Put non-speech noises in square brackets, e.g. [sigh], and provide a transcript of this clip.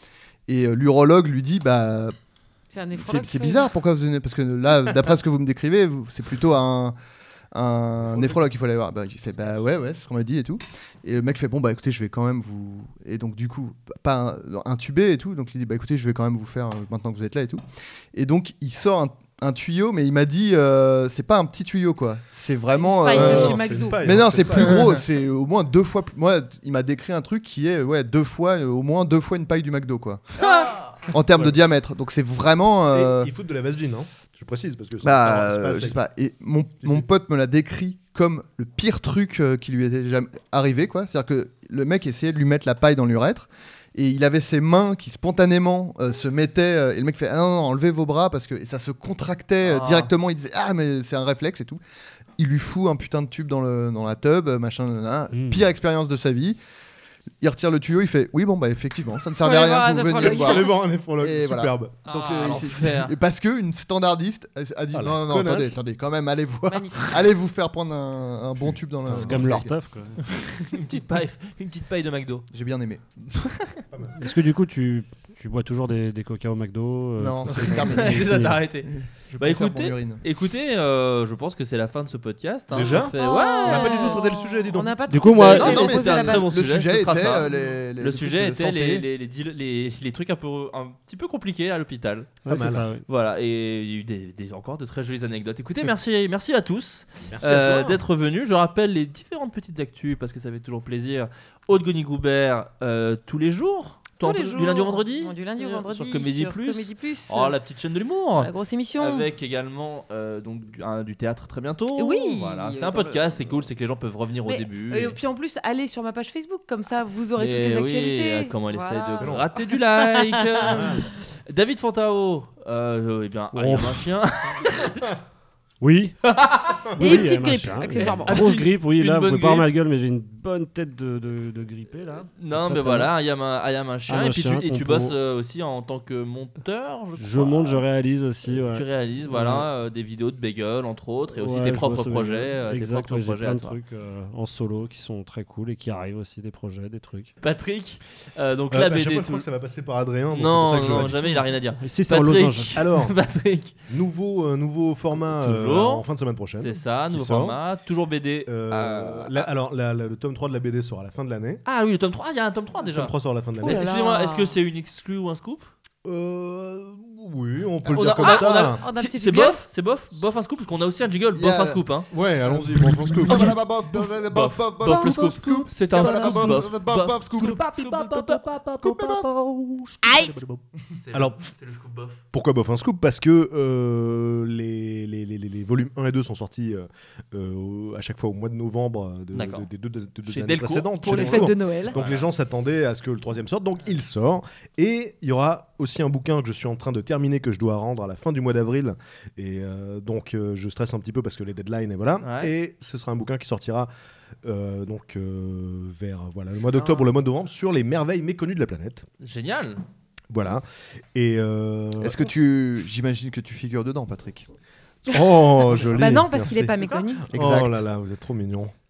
Et euh, l'urologue lui dit bah C'est un c'est- néphrologue. c'est ça bizarre pourquoi vous venez parce que [laughs] là d'après ce que vous me décrivez vous- c'est plutôt un un néphrologue qu'il faut aller voir. Bah, il fait bah ouais ouais c'est ce qu'on m'a dit et tout. Et le mec fait bon bah écoutez je vais quand même vous et donc du coup pas un- intubé et tout donc il dit bah écoutez je vais quand même vous faire euh, maintenant que vous êtes là et tout. Et donc il sort un, un tuyau mais il m'a dit euh, c'est pas un petit tuyau quoi c'est vraiment Paille de euh, chez McDo. mais hein, non, c'est plus gros, c'est au moins deux fois. plus- Moi, il m'a décrit un truc qui est ouais deux fois, euh, au moins deux fois une paille du McDo quoi. en termes de Ouais. diamètre, donc c'est vraiment. euh, Ils foutent de la vaseline, hein. Je précise parce que ça- bah, c'est pas euh, je sec. sais pas. Et mon, mon pote me l'a décrit comme le pire truc euh, qui lui était jamais arrivé, quoi. C'est-à-dire que le mec essayait de lui mettre la paille dans l'urètre. Et il avait ses mains qui spontanément euh, se mettaient. euh, et le mec fait Ah non, non, enlevez vos bras parce que et ça se contractait euh, Ah. directement. Il disait Ah, mais c'est un réflexe et tout. Il lui fout un putain de tube dans, le, dans la tub, euh, machin. nanana. Mm. Pire expérience de sa vie. Il retire le tuyau, il fait Oui, bon, bah effectivement, ça ne Faut servait à aller voir rien. un Vous venez néphrologue. voir. Allez voir un néphrologue, Et voilà. superbe. Donc, Ah, euh, il s'est- l'enfer. et parce qu'une standardiste a a dit Ah, la non, non, non, connasse. attendez, attendez, quand même, allez voir, Magnifique. allez vous faire prendre un, un bon tube dans la. C'est dans comme le leur steak. taf quoi. une petite paille, une petite paille de McDo. J'ai bien aimé. Est-ce que du coup tu, tu bois toujours des, des coca au McDo euh, non, quand c'est terminé. C'est ça, t'as arrêté. Je Bah, pense à mon écoutez, urine. Écoutez, euh, je pense que c'est la fin de ce podcast. hein. Déjà Ça fait- Oh. Ouais. On n'a pas du tout traité le sujet, dis donc. On n'a pas Du traité coup, moi- le Non, sujet, non, on mais posait c'est un la très base. bon le sujet, ce sujet sera était ça. euh, les, les le trucs sujet de était santé. les, les, les deals- les- les trucs un peu, un petit peu compliqués à l'hôpital. Ouais, c'est mal. ça, ouais. Voilà, et il y a eu des, des- encore de très jolies anecdotes. Écoutez, merci, merci à tous Merci euh, d'être venus. Je rappelle les différentes petites actus parce que ça fait toujours plaisir. Aude Gonigoubert, euh, tous les jours Toi, Tous un peu- les jours. Du lundi au vendredi Bon, Du lundi au vendredi. Sur Comédie Plus. Comédie Plus. Oh, la petite chaîne de l'humour La grosse émission. avec également euh, donc du, un- du théâtre très bientôt. Oui, voilà, euh, c'est un dans le- podcast, c'est cool, c'est que les gens peuvent revenir au Mais, euh, début. Et puis en plus, allez sur ma page Facebook, comme ça vous aurez Mais toutes les oui, actualités. ah, comment elle Voilà. essaie de [laughs] rater du [laughs] like Euh, bah, David Fontao, euh, eh Oh. bien, il y a un [laughs] chien. Oui. Et une Oui, petite machin, grippe, oui. accessoirement. Ah, Grosse Une- grippe, [laughs] oui, une là, vous bonne pouvez pas voir grippe. ma gueule, mais j'ai une bonne tête de, de, de grippé, là. Non, Très, mais très voilà, il y a un, il y a un chien. Un et puis chien tu, et tu qu'on bosses peut- euh, aussi en tant que monteur, je, Je crois. monte, je réalise aussi. ouais. Tu réalises voilà, euh, des vidéos de bagel, entre autres, et aussi Ouais, tes je propres bosse, projets. ouais. euh, tes exact, propres ouais, j'ai projets plein à de toi. trucs euh, en solo qui sont très cool et qui arrivent aussi, des projets, des trucs. Patrick, euh, donc Euh, la à bah, chaque BD. fois, je tout- crois que ça va passer par Adrien. donc c'est Non, pour ça que je non, vois. jamais, il a rien à dire. Si c'est en losange. Patrick, Alors, [laughs] Patrick, nouveau, euh, nouveau format euh, Toujours. en fin de semaine prochaine. c'est ça, nouveau sort. format, toujours BD. Euh, euh, la- alors, la- la- le tome 3 de la BD sort à la fin de l'année. Ah oui, le tome 3, il y a un tome 3 Le déjà. tome 3 sort à la fin de Mais Ouh l'année. là là. Excusez-moi, est-ce que c'est une exclue ou un scoop Euh, oui, on peut le On dire a- comme ah, ça. on a- On a un Si- Oh, petit C'est jingle. bof, c'est bof, bof un scoop, parce qu'on a aussi un jiggle, Il y bof a- un scoop. Hein. Ouais, allons-y. bon, je pense que. Ah, bah, bah, bof, bof, bof, bof, bof, Bof le bof, scoop, bof, scoop. c'est un Ah, bah, scoop, bah, bof, bof, bof, bof, scoop. scoop, scoop, bof, bof, Scoop, bof. Aïe. Alors, c'est le scoop bof. Pourquoi Bof un Scoop Parce que euh, les, les, les, les- les volumes 1 et 2 sont sortis euh, euh, à chaque fois au mois de novembre euh, de- D'accord. de- des deux, des deux Chez années Delcourt, précédentes. Pour Chez les Delcourt. fêtes de Noël. Donc les gens s'attendaient à ce que le troisième sorte, donc il sort. Et il y aura aussi un bouquin que je suis en train de terminer, que je dois rendre à la fin du mois d'avril. Et euh, donc euh, je stresse un petit peu parce que les deadlines et voilà. Ouais. Et ce sera un bouquin qui sortira euh, donc euh, vers voilà Ah. le mois d'octobre ou le mois de novembre sur les merveilles méconnues de la planète. Génial. Voilà. Et euh, Est-ce que tu. J'imagine que tu figures dedans, Patrick. [laughs] oh joli. Bah non, parce merci. qu'il n'est pas méconnu. Exact. Oh là là, vous êtes trop mignon.